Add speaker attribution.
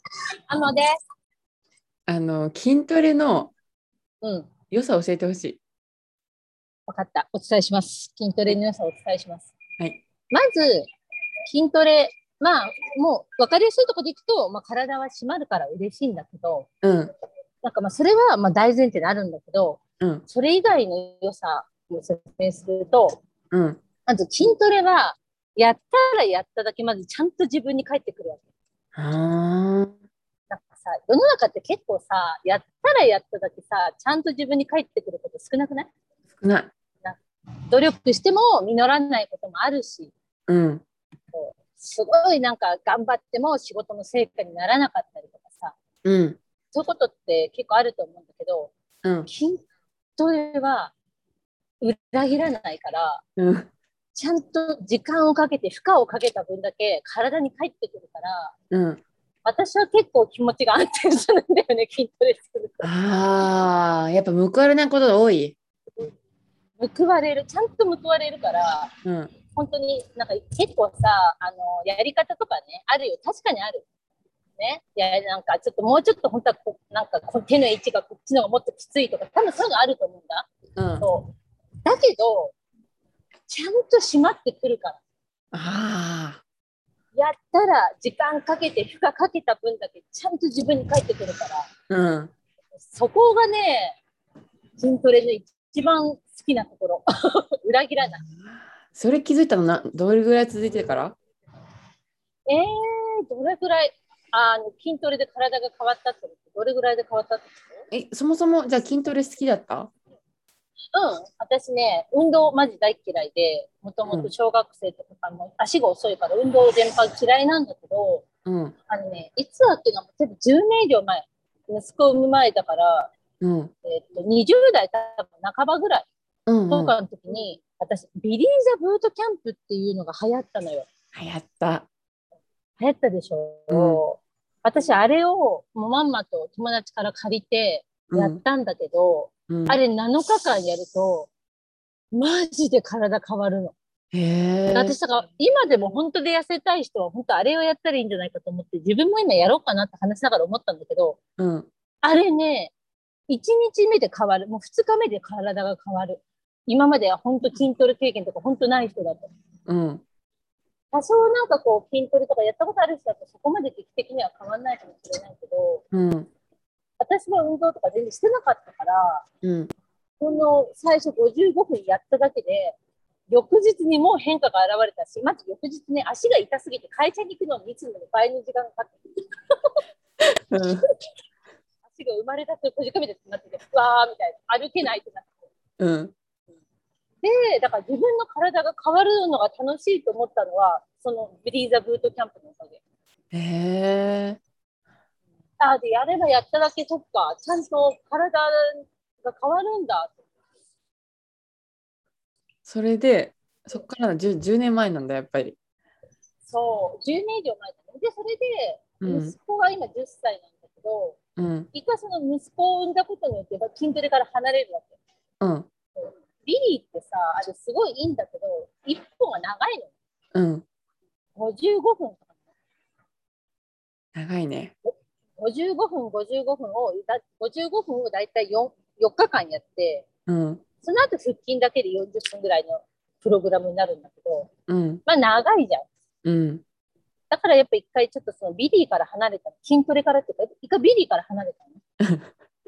Speaker 1: あので、
Speaker 2: あの筋トレの
Speaker 1: うん、
Speaker 2: 良さ教えてほしい。
Speaker 1: わかった。お伝えします。筋トレの良さをお伝えします。
Speaker 2: はい。
Speaker 1: まず、筋トレ、まあ、もう分かりやすいところでいくと、まあ、体は締まるから嬉しいんだけど、
Speaker 2: うん
Speaker 1: なんかまあ、それはまあ大前提であるんだけど、
Speaker 2: うん
Speaker 1: それ以外の良さを説明すると、
Speaker 2: うん
Speaker 1: まず筋トレは、やったらやっただけ、まずちゃんと自分に返ってくるわけ。
Speaker 2: あ
Speaker 1: なんかさ、世の中って結構さ、やったらやっただけさ、ちゃんと自分に返ってくること少なくない
Speaker 2: ー少ない。
Speaker 1: 努力しても実らないこともあるし、
Speaker 2: うん
Speaker 1: すごいなんか頑張っても仕事の成果にならなかったりとかさ、
Speaker 2: うん
Speaker 1: そういうことって結構あると思うんだけど、
Speaker 2: うん
Speaker 1: 筋トレは裏切らないから、
Speaker 2: うん
Speaker 1: ちゃんと時間をかけて、負荷をかけた分だけ体に返ってくるから、
Speaker 2: うん。
Speaker 1: 私は結構気持ちが安定するんだよね、筋トレすると。
Speaker 2: ああやっぱ報われないことが多い。
Speaker 1: 報われる、ちゃんと報われるから、
Speaker 2: うん
Speaker 1: 本当になんか結構さ、あの、やり方とかね、あるよ。確かにある。ね。いや、なんかちょっともうちょっと本当はこう、なんかこう手の位置がこっちの方がもっときついとか、多分そういうのあると思うんだ。
Speaker 2: うん。
Speaker 1: そう。だけど、ちゃんと締まってくるから。
Speaker 2: あ
Speaker 1: やったら時間かけて、負荷かけた分だけちゃんと自分に返ってくるから。
Speaker 2: ーうん。
Speaker 1: そこがね、筋トレの一番好きなところ。 裏切らない。
Speaker 2: それ気づいたのなどれぐらい続いてから？
Speaker 1: えー、どれぐらいあの筋トレで体が変わったってことどれぐらいで変わったってこ
Speaker 2: えそもそもじゃあ筋トレ好きだった？
Speaker 1: とうん、私ね、運動マジ大嫌いで、もとも
Speaker 2: う
Speaker 1: と
Speaker 2: ん
Speaker 1: 小学生とかも足が遅いから運動全般嫌いなんだけど、
Speaker 2: うん
Speaker 1: あのね、いつだっていうのは、例えば10年以上前、息子を産む前だから、
Speaker 2: うん
Speaker 1: えっと20代多分半ばぐらい
Speaker 2: うんう
Speaker 1: と
Speaker 2: ん。
Speaker 1: かの時に、私、ビリーザブートキャンプっていうのが流行ったのよ。
Speaker 2: 流行った。
Speaker 1: 流行ったでしょ、
Speaker 2: う
Speaker 1: 私あれをもうまんまと友達から借りて
Speaker 2: う
Speaker 1: やっ
Speaker 2: ん
Speaker 1: たんだけど、
Speaker 2: うん。
Speaker 1: あれ7日間やるとマジで体変わるの。
Speaker 2: へえ。
Speaker 1: 私だから今でも本当で痩せたい人は本当あれをやったらいいんじゃないかと思って自分も今やろうかなって話しながら思ったんだけど
Speaker 2: うん。
Speaker 1: あれね1日目で変わるもう2日目で体が変わる今までは本当筋トレ経験とか本当ない人だと
Speaker 2: うん。
Speaker 1: 多少なんかこう筋トレとかやったことある人だとそこまで劇的には変わらないかもしれないけど
Speaker 2: うん。
Speaker 1: 私は運動とか全然してなかったから
Speaker 2: うん。
Speaker 1: この最初55分やっただけで翌日にもう変化が現れたしまず翌日ね足が痛すぎて会社に行くのにいつもの倍の時間がかかって
Speaker 2: うん。
Speaker 1: 足が生まれたて閉じ込めてってなっててうわーみたいな歩けないってなって
Speaker 2: うん。
Speaker 1: でだから自分の体が変わるのが楽しいと思ったのはそのブリーザブートキャンプのおかげ
Speaker 2: へえ。
Speaker 1: ああ、で、やればやっただけ、そっか、ちゃんと体が変わるんだ。
Speaker 2: それでそっから 10, 10年前なんだやっぱり。
Speaker 1: そう、10年以上前だね。で、それ
Speaker 2: う
Speaker 1: で、
Speaker 2: ん
Speaker 1: 息子が今10歳なんだけど、
Speaker 2: うん
Speaker 1: 一回その息子を産んだことによって、筋トレから離れるわけ。
Speaker 2: うん
Speaker 1: ビリーってさ、あれすごいいいんだけど、1本は長いの。
Speaker 2: うん
Speaker 1: 55分とか。
Speaker 2: 長いね。
Speaker 1: 55分、55分を、だ55分をだいたい 4, 4日間やって、
Speaker 2: うん
Speaker 1: その後腹筋だけで40分ぐらいのプログラムになるんだけど、
Speaker 2: うん
Speaker 1: まあ長いじゃん。
Speaker 2: うん
Speaker 1: だからやっぱ一回ちょっとそのビリーから離れたの筋トレからっていうか、一回ビリーから離れた の。